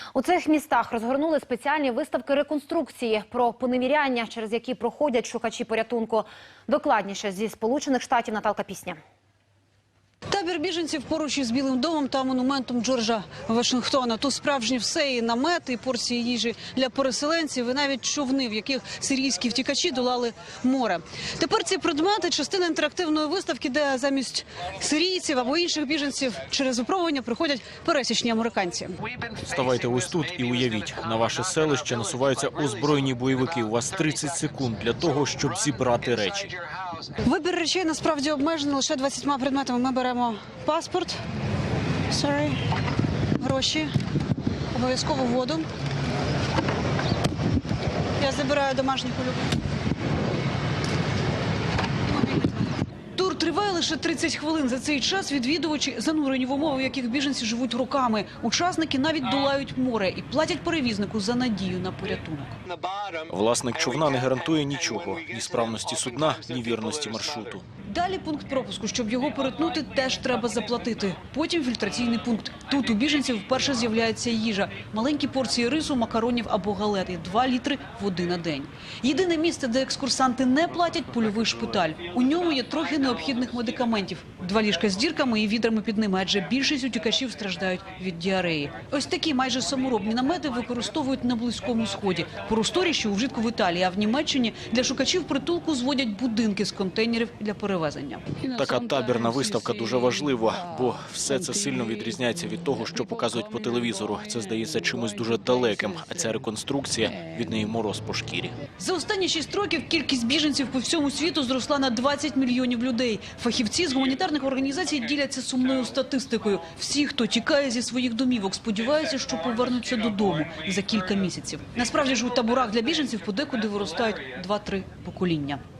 У цих містах розгорнули спеціальні виставки реконструкції про поневіряння, через які проходять шукачі порятунку. Докладніше зі Сполучених Штатів Наталка Пісня. Табір біженців поруч із Білим домом та монументом Джорджа Вашингтона. Тут справжні все і намети, і порції їжі для переселенців, і навіть човни, в яких сирійські втікачі долали море. Тепер ці предмети частина інтерактивної виставки, де замість сирійців або інших біженців через випробування приходять пересічні американці. Ставайте ось тут і уявіть, на ваше селище насуваються озброєні бойовики. У вас 30 секунд для того, щоб зібрати речі. Вибір речей насправді обмежений лише 20 предметами. Ми беремо паспорт, sorry, гроші, обов'язково воду. Я забираю домашніх улюбленців. Тур триває лише 30 хвилин. За цей час відвідувачі занурені в умови, в яких біженці живуть роками. Учасники навіть долають море і платять перевізнику за надію на порятунок. Власник човна не гарантує нічого: ні справності судна, ні вірності маршруту. Далі пункт пропуску. Щоб його перетнути, теж треба заплатити. Потім фільтраційний пункт. Тут у біженців вперше з'являється їжа. Маленькі порції рису, макаронів або галет і 2 літри води на день. Єдине місце, де екскурсанти не платять – польовий шпиталь. У ньому є трохи необхідних медикаментів. Два ліжка з дірками і відрами під ними, адже більшість утікачів страждають від діареї. Ось такі майже саморобні намети використовують на Близькому Сході. Просторіші у вжитку в Італії, а в Німеччині для шукачів притулку зводять будинки з контейнерів для перевезення. Така табірна виставка дуже важлива, бо все це сильно відрізняється від того, що показують по телевізору. Це здається чимось дуже далеким. А ця реконструкція від неї мороз по шкірі. За останні шість років кількість біженців по всьому світу зросла на 20 мільйонів людей. Фахівці з гуманітарних організацій діляться сумною статистикою. Всі, хто тікає зі своїх домівок, сподіваються, що повернуться додому за кілька місяців. Насправді ж у таборах для біженців подекуди виростають 2-3 покоління.